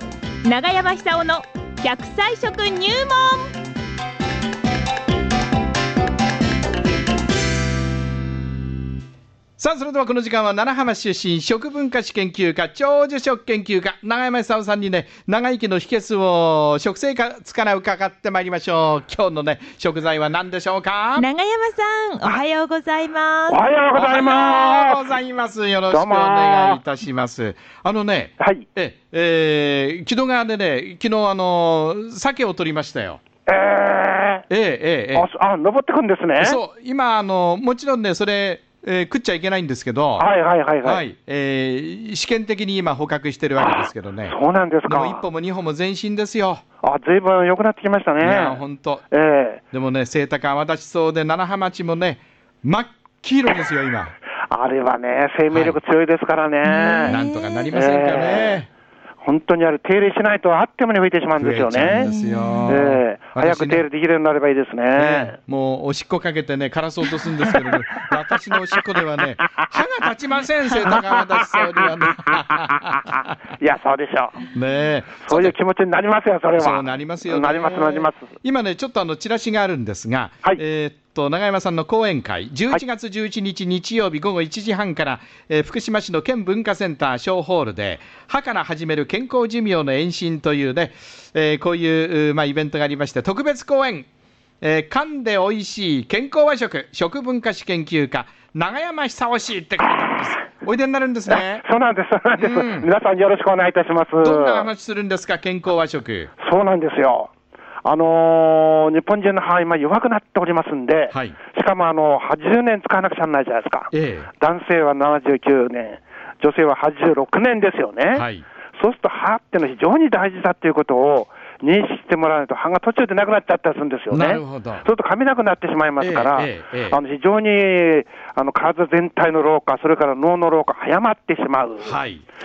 長山久夫の百歳食入門さあそれではこの時間は奈良浜市出身食文化史研究家長寿食研究家永山久夫さんにね長生きの秘訣を食生活から伺ってまいりましょう今日のね食材は何でしょうか長山さんおはようございますおはようございおはようまごす。ざいますよろしくお願いいたしますあのねはい。ええー、木戸川でね昨日あの鮭を取りましたよえええええええー、あ、そあ、登ってくんですね。そう、今、あの、もちろんね、それ、えー食っちゃいけないんですけど、はいはいはいははい。いえー試験的に今、捕獲してるわけですけどね、そうなんですでもか。一歩も二歩も前進ですよ、あ、ずいぶん良くなってきましたね。いや、本当、ええでもね、清高泡立ちそうで、七葉町もね、真っ黄色ですよ、今、あれはね、生命力強いですからね。なんとかなりませんかね、本当にあれ、手入れしないとあっという間に吹いてしまうんですよ増えちゃうんでね。すよ、ええ早く手入れ私ねできるようになればいいですね。ねもうおしっこかけてね、枯らそうとするんですけど ね、私のおしっこではね、歯が立ちません、清高泡立ちそうには ね。いや、そうでしょう。ねえそういう気持ちになりますよ、それは。そうなりますよね。なります、なります。今ね、ちょっとあのチラシがあるんですが、はいえーっと永山さんの講演会、11月11日日曜日午後1時半から、えー福島市の県文化センター小ホールで、歯から始める健康寿命の延伸というね、えーこういううーまあイベントがありまして、特別講演。えー噛んで美味しい健康和食食文化史研究家永山久夫氏って書いてあるんですおいでになるんですねそうなんです、そうなんです。皆さんよろしくお願いいたします。どんな話するんですか健康和食そうなんですよ。あのー日本人の歯、今、弱くなっておりますんで、はいしかも、あの80年使わなくちゃならないじゃないですか、え男性は79年、女性は86年ですよね、えはいそうすると歯ってのは非常に大事だっていうことを認識してもらわないと、歯が途中でなくなっちゃったりするんですよね。なるほどそうすると噛めなくなってしまいますから、ええええええあの非常にあの体全体の老化、それから脳の老化、早まってしまう、はい